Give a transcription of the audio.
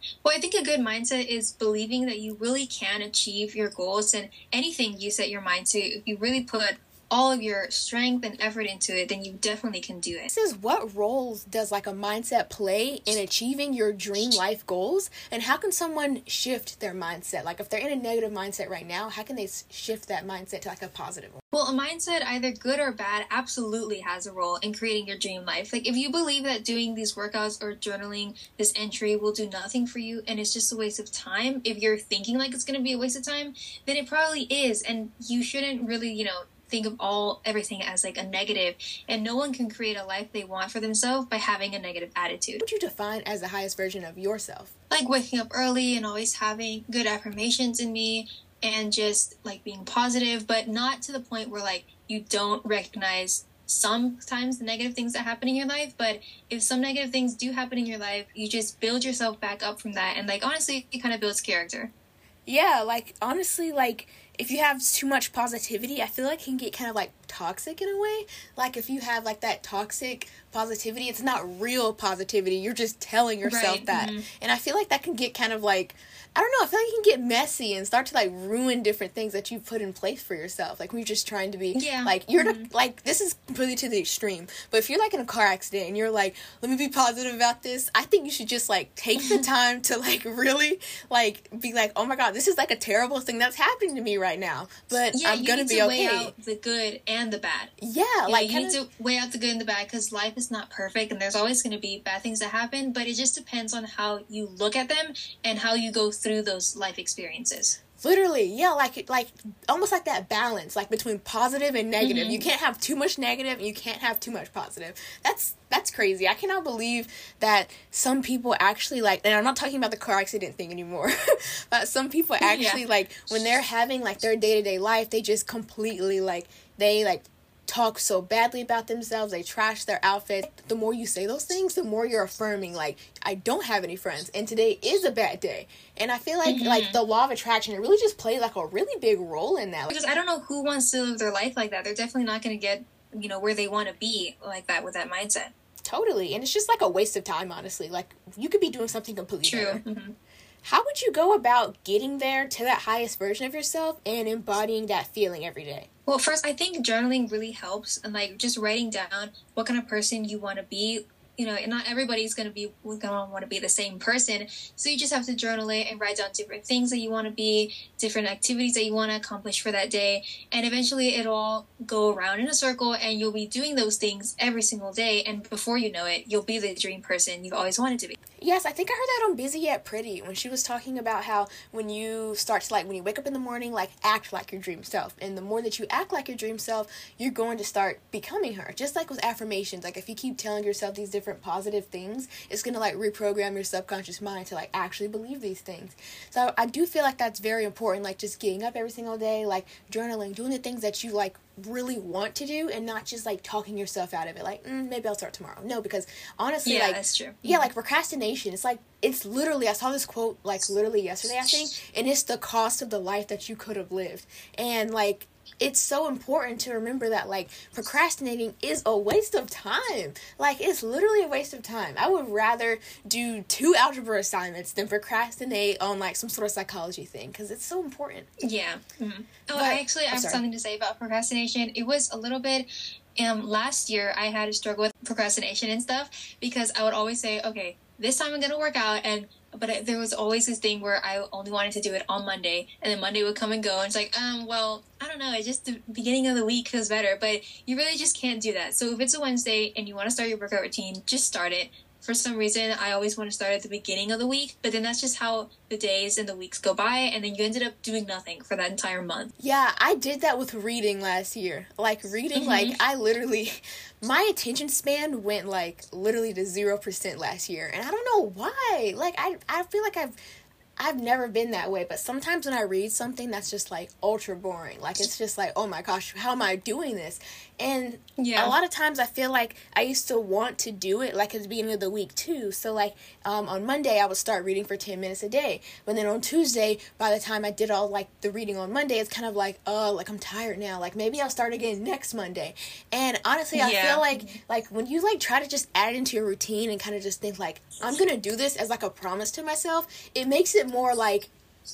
Well, I think a good mindset is believing that you really can achieve your goals and anything you set your mind to. If you really put all of your strength and effort into it, then you definitely can do it. This is what roles does like a mindset play in achieving your dream life goals, and how can someone shift their mindset? Like if they're in a negative mindset right now, how can they shift that mindset to like a positive one? Well, a mindset, either good or bad, absolutely has a role in creating your dream life. Like if you believe that doing these workouts or journaling this entry will do nothing for you and it's just a waste of time, if you're thinking like it's going to be a waste of time, then it probably is, and you shouldn't really, you know, think of all everything as like a negative and no one can create a life they want for themselves by having a negative attitude. What you define as the highest version of yourself? Like waking up early and always having good affirmations in me and just like being positive, but not to the point where like you don't recognize sometimes the negative things that happen in your life, but if some negative things do happen in your life, you just build yourself back up from that and like honestly it kind of builds character. Yeah, like honestly like if you have too much positivity, I feel like it can get kind of like toxic in a way. Like if you have like that toxic positivity, it's not real positivity. You're just telling yourself right. that. Mm-hmm. And I feel like that can get kind of like I don't know, I feel like you can get messy and start to like ruin different things that you put in place for yourself. Like when you're just trying to be yeah. like you're mm-hmm. the, like this is completely to the extreme. But if you're like in a car accident and you're like, let me be positive about this, I think you should just like take the time to like really like be like, oh my god, this is like a terrible thing that's happening to me right now. But yeah, I'm gonna be okay. The good and the bad. Yeah, yeah like you kinda... need to weigh out the good and the bad because life is not perfect and there's always going to be bad things that happen. But it just depends on how you look at them and how you go through those life experiences. Literally, yeah, like like almost like that balance, like between positive and negative. Mm-hmm. You can't have too much negative, and you can't have too much positive. That's that's crazy. I cannot believe that some people actually like. And I'm not talking about the car accident thing anymore, but some people actually yeah. like when they're having like their day to day life, they just completely like they like talk so badly about themselves, they trash their outfit. The more you say those things, the more you're affirming like I don't have any friends and today is a bad day. And I feel like mm-hmm. like the law of attraction it really just plays like a really big role in that. Because I don't know who wants to live their life like that. They're definitely not going to get, you know, where they want to be like that with that mindset. Totally. And it's just like a waste of time honestly. Like you could be doing something completely True. Mm-hmm. How would you go about getting there to that highest version of yourself and embodying that feeling every day? Well, first, I think journaling really helps, and like just writing down what kind of person you want to be you know, not everybody's going to be going to want to be the same person. So you just have to journal it and write down different things that you want to be, different activities that you want to accomplish for that day, and eventually it'll all go around in a circle, and you'll be doing those things every single day. And before you know it, you'll be the dream person you've always wanted to be. Yes, I think I heard that on Busy Yet Pretty when she was talking about how when you start to like when you wake up in the morning, like act like your dream self, and the more that you act like your dream self, you're going to start becoming her. Just like with affirmations, like if you keep telling yourself these different different positive things, it's gonna like reprogram your subconscious mind to like actually believe these things. So I do feel like that's very important, like just getting up every single day, like journaling, doing the things that you like really want to do and not just like talking yourself out of it like mm, maybe i'll start tomorrow. No because honestly yeah, like that's true. yeah like procrastination it's like it's literally i saw this quote like literally yesterday i think and it's the cost of the life that you could have lived. And like it's so important to remember that like procrastinating is a waste of time. Like it's literally a waste of time. I would rather do two algebra assignments than procrastinate on like some sort of psychology thing because it's so important. Yeah. Mm-hmm. Oh, but, I actually I have something to say about procrastination. It was a little bit um last year I had a struggle with procrastination and stuff because I would always say, okay, this time I'm gonna work out and but there was always this thing where I only wanted to do it on Monday, and then Monday would come and go, and it's like, um, well, I don't know, it's just the beginning of the week feels better, but you really just can't do that. So if it's a Wednesday and you want to start your workout routine, just start it for some reason I always want to start at the beginning of the week, but then that's just how the days and the weeks go by and then you ended up doing nothing for that entire month. Yeah, I did that with reading last year. Like reading mm-hmm. like I literally my attention span went like literally to 0% last year and I don't know why. Like I I feel like I've I've never been that way, but sometimes when I read something that's just like ultra boring, like it's just like, oh my gosh, how am I doing this? And yeah. a lot of times I feel like I used to want to do it like at the beginning of the week too. So like um, on Monday I would start reading for 10 minutes a day. But then on Tuesday, by the time I did all like the reading on Monday, it's kind of like, oh, like I'm tired now. Like maybe I'll start again next Monday. And honestly, I yeah. feel like like when you like try to just add it into your routine and kind of just think like I'm going to do this as like a promise to myself, it makes it more like